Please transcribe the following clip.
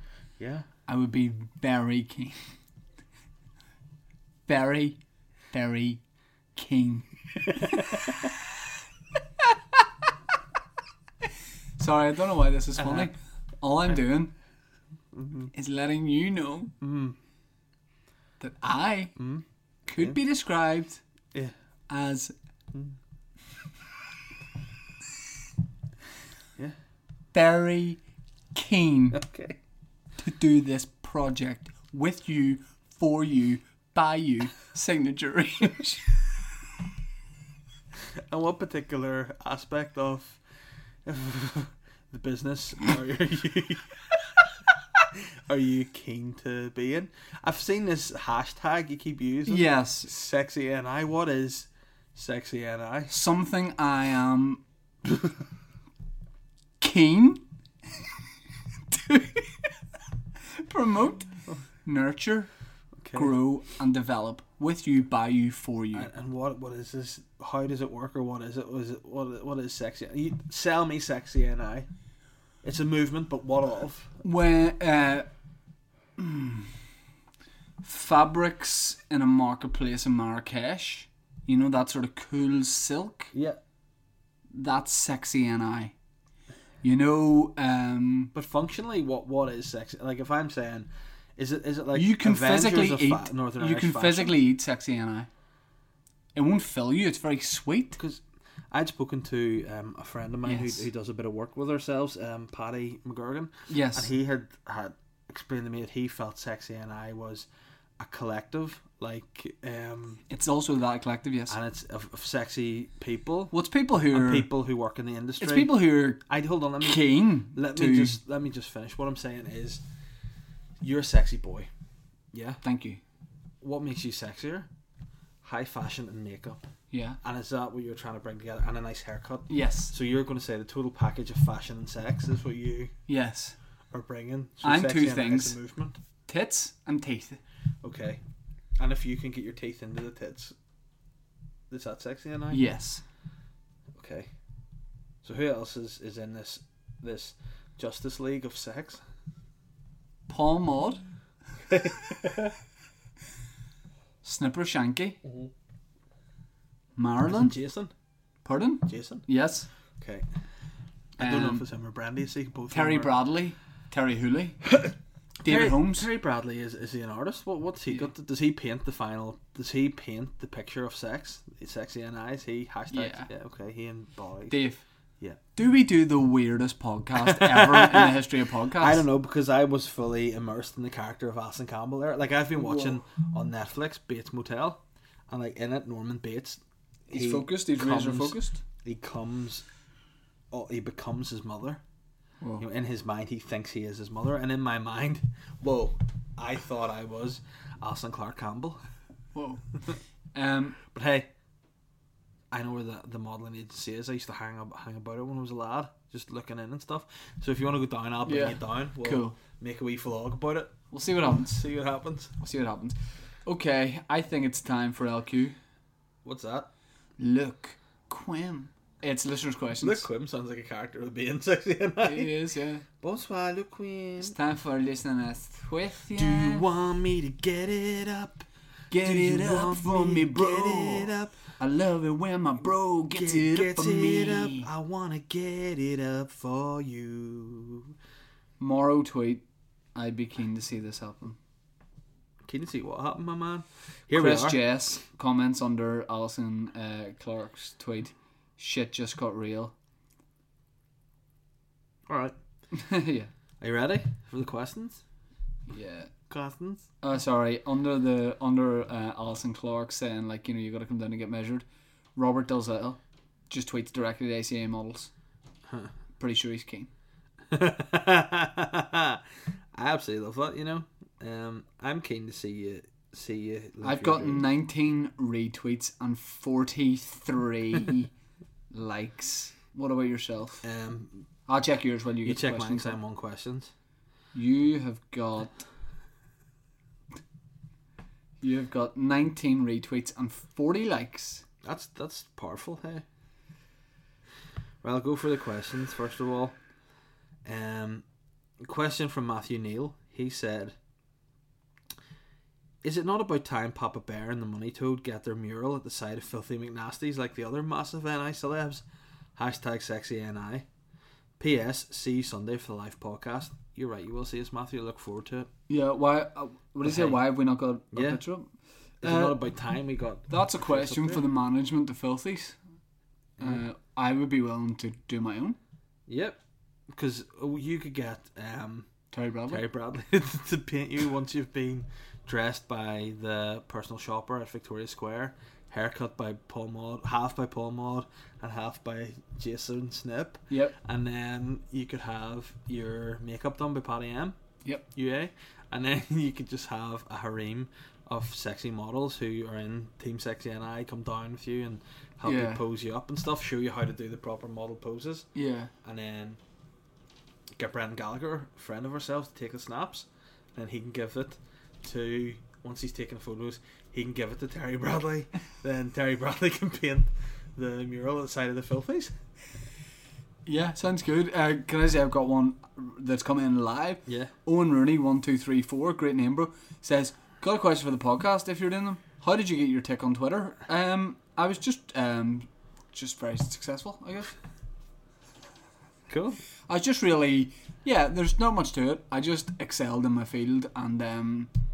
yeah. I would be very keen. Very, very keen. Sorry, I don't know why this is funny. All I'm doing is letting you know that I could be described Yeah. as Yeah. very keen Okay. to do this project with you, for you, by you, signature range. And what particular aspect of the business are you are you keen to be in? I've seen this hashtag you keep using. yes, Sexy NI. What is sexy NI? something I am keen to promote, nurture, Okay. grow, and develop with you, by you, for you. And, and what what is this? How does it work, or what is it? Was it what what is sexy? You sell me sexy NI. It's a movement, but what of? When uh, hmm, fabrics in a marketplace in Marrakesh, you know that sort of cool silk. Yeah, That's sexy, and I. You know, um, but functionally, what what is sexy? Like if I'm saying, is it is it like you can Avengers physically of eat. fa- Northern you Irish can fashion? physically eat sexy, and I. It won't fill you. It's very sweet. because I'd spoken to um, a friend of mine Yes. who, who does a bit of work with ourselves, um, Paddy McGurgan, and Yes. he had had explained to me that he felt sexy and I was a collective, like, um, It's also that collective. Yes. and it's of, of sexy people, Well, it's people who are. and people who work in the industry. Mm. it's people who are I'd hold on. Let me keen. let to, me just let me just finish. What I'm saying is, you're a sexy boy. Yeah. Thank you. What makes you sexier? High fashion and makeup. Yeah. And is that what you're trying to bring together? And a nice haircut. Yes. So you're going to say the total package of fashion and sex is what you Yes. are bringing. So I'm sexy two and it's things. a movement. Tits and teeth. Okay. And if you can get your teeth into the tits, is that sexy and I? Yes. Okay. So who else is, is in this this Justice League of sex? Paul Maud. Snipper Shanky. Mm-hmm. Marilyn. Jason. Pardon? Jason. Yes. Okay. I don't know Um, if it's him or Brandy. So you can both. Terry remember. Bradley. Terry Hooley. David Terry, Holmes. Terry Bradley is, is he an artist? What what's he got? To, does he paint the final? Does he paint the picture of sex? Sexy and I. Is he hashtag? Yeah. okay. He embodies. Dave. Yeah. Do we do the weirdest podcast ever in the history of podcasts? I don't know because I was fully immersed in the character of Alison Campbell there. Like I've been watching on Netflix Bates Motel, and like in it Norman Bates, He's he focused. He's comes- razor focused. He comes, oh, he becomes his mother. Whoa. You know, in his mind, he thinks he is his mother, and in my mind, whoa, I thought I was Alison Clark Campbell. Whoa. Um, But hey, I know where the, the modelling agency is. I used to hang up, hang about it when I was a lad, just looking in and stuff. So if you want to go down, I'll bring Yeah. you down. We'll Cool. Make a wee vlog about it. we'll see what happens. See what happens. We'll see what happens. Okay, I think it's time for LQ. What's that? Look, Quim. It's listeners' questions. Luke Quim sounds like a character of being sexy and It is, yeah. Bonsoir, Luke Quim. It's time for listeners' questions. Do you want me to get it up? get Do it you up want for me, to bro? Get it up. I love it when my bro gets it up gets for it me. up. I wanna get it up for you. Morrow tweet. I'd be keen to see this happen. Can you see what happened, my man? Here Chris we are. Jess comments under Alison uh, Clark's tweet. Shit just got real. All right. yeah. Are you ready for the questions? Yeah. Questions. Oh, sorry. Under the under uh, Alison Clark saying like you know you got to come down and get measured. Robert Dalzell just tweets directly to ACA models. Pretty sure he's keen. I absolutely love that. You know, um, I'm keen to see you. See you. live I've your got dream. 19 retweets and 43 likes. What about yourself? Um, I'll check yours while you, you get the check mine questions because I'm up. on questions. You have got. You have got 19 retweets and 40 likes. That's that's powerful. Hey. Well, I'll go for the questions first of all. Um, question from Matthew Neal. He said, "Is it not about time Papa Bear and the Money Toad get their mural at the side of Filthy McNasties like the other massive NI celebs?" Hashtag sexy NI. P.S. See you Sunday for the live podcast. You're right. You will see us, Matthew. I look forward to it. Yeah, why? Uh, what do you say? Okay. Why have we not got a, a Yeah. picture up? It's Uh, not about time we got. That's a question for the management, the filthies. Uh, I would be willing to do my own. Yep. Because oh, you could get um, Terry Bradley. Terry Bradley to paint you once you've been dressed by the personal shopper at Victoria Square, haircut by Paul Maud, half by Paul Maud, and half by Jason Snip. Yep. And then you could have your makeup done by Patty M. Yep. UA. And then you could just have a harem of sexy models who are in Team Sexy and I come down with you and help Yeah. you pose you up and stuff, show you how to do the proper model poses. Yeah. And then get Brendan Gallagher, a friend of ourselves, to take the snaps. And he can give it to, once he's taken photos, he can give it to Terry Bradley. then Terry Bradley can paint the mural outside of the Filthies. Yeah, sounds good. Uh, can I say I've got one that's coming in live? Yeah. Owen Rooney, one two three four, great name, bro. Says, got a question for the podcast. If you're doing them, how did you get your tick on Twitter? Um, I was just um, just very successful, I guess. Cool. I just really, yeah. There's not much to it. I just excelled in my field, and um,